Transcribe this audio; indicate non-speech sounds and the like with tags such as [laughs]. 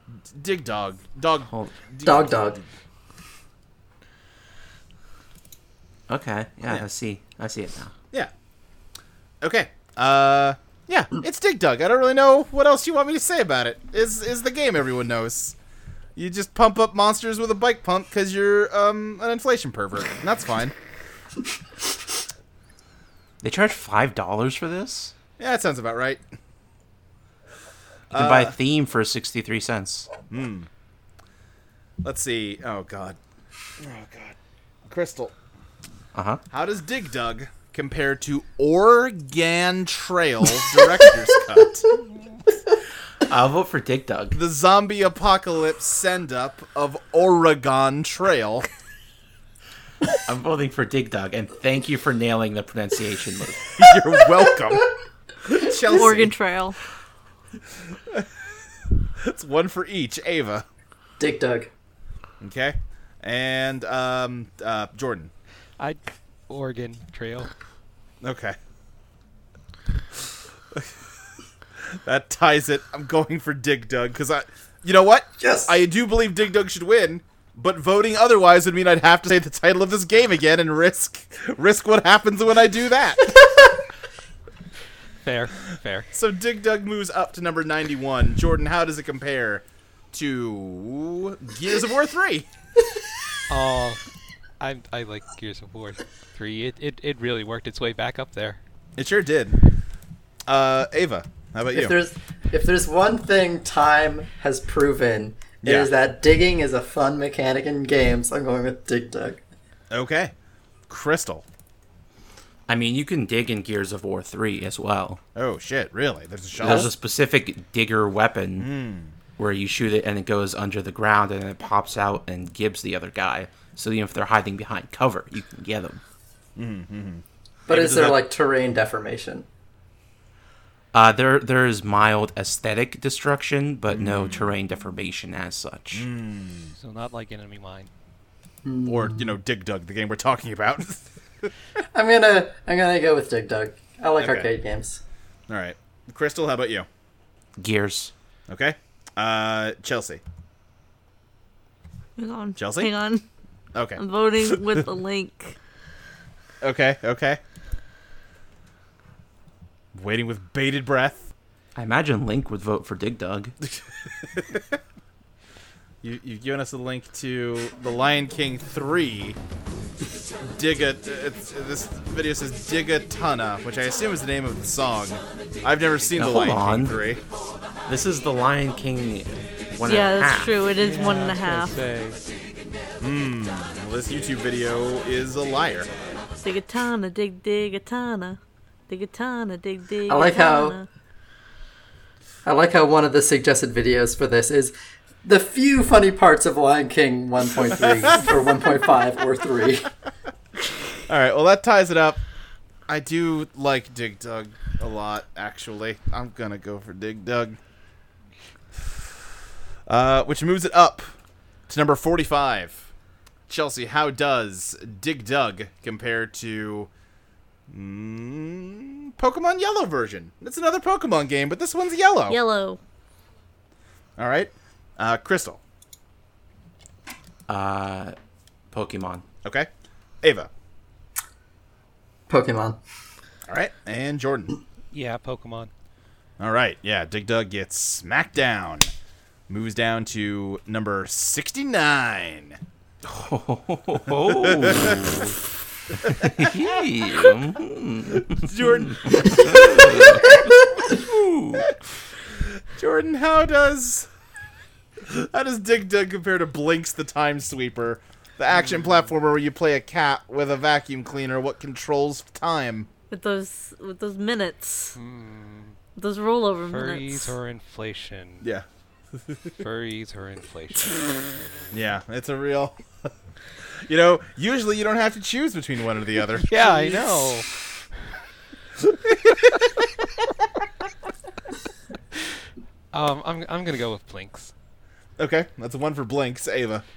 Dig Dog. Dog. Hold. Dog Dog. Okay. Yeah, I see. I see it now. Yeah. Okay. Uh yeah, it's Dig Dug. I don't really know what else you want me to say about it. Is is the game everyone knows. You just pump up monsters with a bike pump cuz you're um an inflation pervert. And that's fine. They charge five dollars for this. Yeah, that sounds about right. You can buy a theme for sixty three cents. Let's see. Oh god. Oh god. Crystal, Uh huh. how does Dig Dug compare to Oregon Trail [laughs] Director's Cut? I'll vote for Dig Dug. the zombie apocalypse send up of Oregon Trail. I'm voting for Dig Dug, and thank you for nailing the pronunciation. Luke. [laughs] You're welcome. Chelsea. Oregon Trail. It's one for each, Ava. Dig Dug. Okay. And um uh Jordan. I Oregon Trail. Okay. [laughs] that ties it. I'm going for Dig Dug cuz I You know what? Yes. I do believe Dig Dug should win, but voting otherwise would mean I'd have to say the title of this game again and risk risk what happens when I do that. Fair, fair. so Dig Dug moves up to number 91. Jordan, how does it compare to Gears of War 3? [laughs] Oh, I I like Gears of War three. It, it it really worked its way back up there. It sure did. Uh Ava, how about you? If there's if there's one thing time has proven, it is Yeah. that digging is a fun mechanic in games. I'm going with Dig Dug. Okay. Crystal. I mean, you can dig in Gears of War three as well. Oh shit, really? There's a shovel. There's a specific digger weapon where you shoot it and it goes under the ground and it pops out and gives the other guy. So even if they're hiding behind cover, you can get them. But is does there that- like terrain deformation? Uh, there there is mild aesthetic destruction, but no terrain deformation as such. So not like enemy mine. or, you know, Dig Dug, the game we're talking about. [laughs] I'm gonna I'm gonna go with Dig Dug. I like Okay. arcade games. All right. Crystal, how about you? Gears. Okay. Uh Chelsea. Hang on. Chelsea? Hang on. Okay. I'm [laughs] voting with the link. Okay, okay. Waiting with bated breath. I imagine Link would vote for Dig Dug. You, you've given us a link to The Lion King 3. Dig a. uh, It's, this video says Digatana, which I assume is the name of the song. I've never seen Now, The hold Lion on. King 3. This is the Lion King. One and yeah, a that's half. true. It is one and Ah. Yeah, a I was half. gonna say, Well, this YouTube video is a liar. Digatana, dig digatana. Digatana, dig digatana. I like how- I like how one of the suggested videos for this is the few funny parts of Lion King 1.3 [laughs] or 1.5 or 3. All right, well that ties it up. I do like Dig Dug a lot, actually. I'm gonna go for Dig Dug, uh, which moves it up to number 45. Chelsea, how does Dig Dug compare to mm, Pokemon Yellow version? It's another Pokemon game, but this one's yellow. Yellow. All right, uh, Crystal. Uh, Pokemon. Okay, Ava. Pokemon. All right, and Jordan. Yeah, Pokemon. All right, yeah, Dig Dug gets smacked down. Moves down to number 69. Oh. Hmm. Jordan. [laughs] Jordan, how does how does Dig Dug compare to Blinks the Time Sweeper, the action platformer where you play a cat with a vacuum cleaner what controls time? With those with those minutes. Hmm. With Those rollover minutes. Furries or inflation. Yeah. Furries or inflation. [laughs] Yeah, it's a real [laughs] You know, usually you don't have to choose between one or the [laughs] other. yeah, I know. [laughs] um, I'm I'm gonna go with Blinks. Okay, that's a one for Blinks, Ava.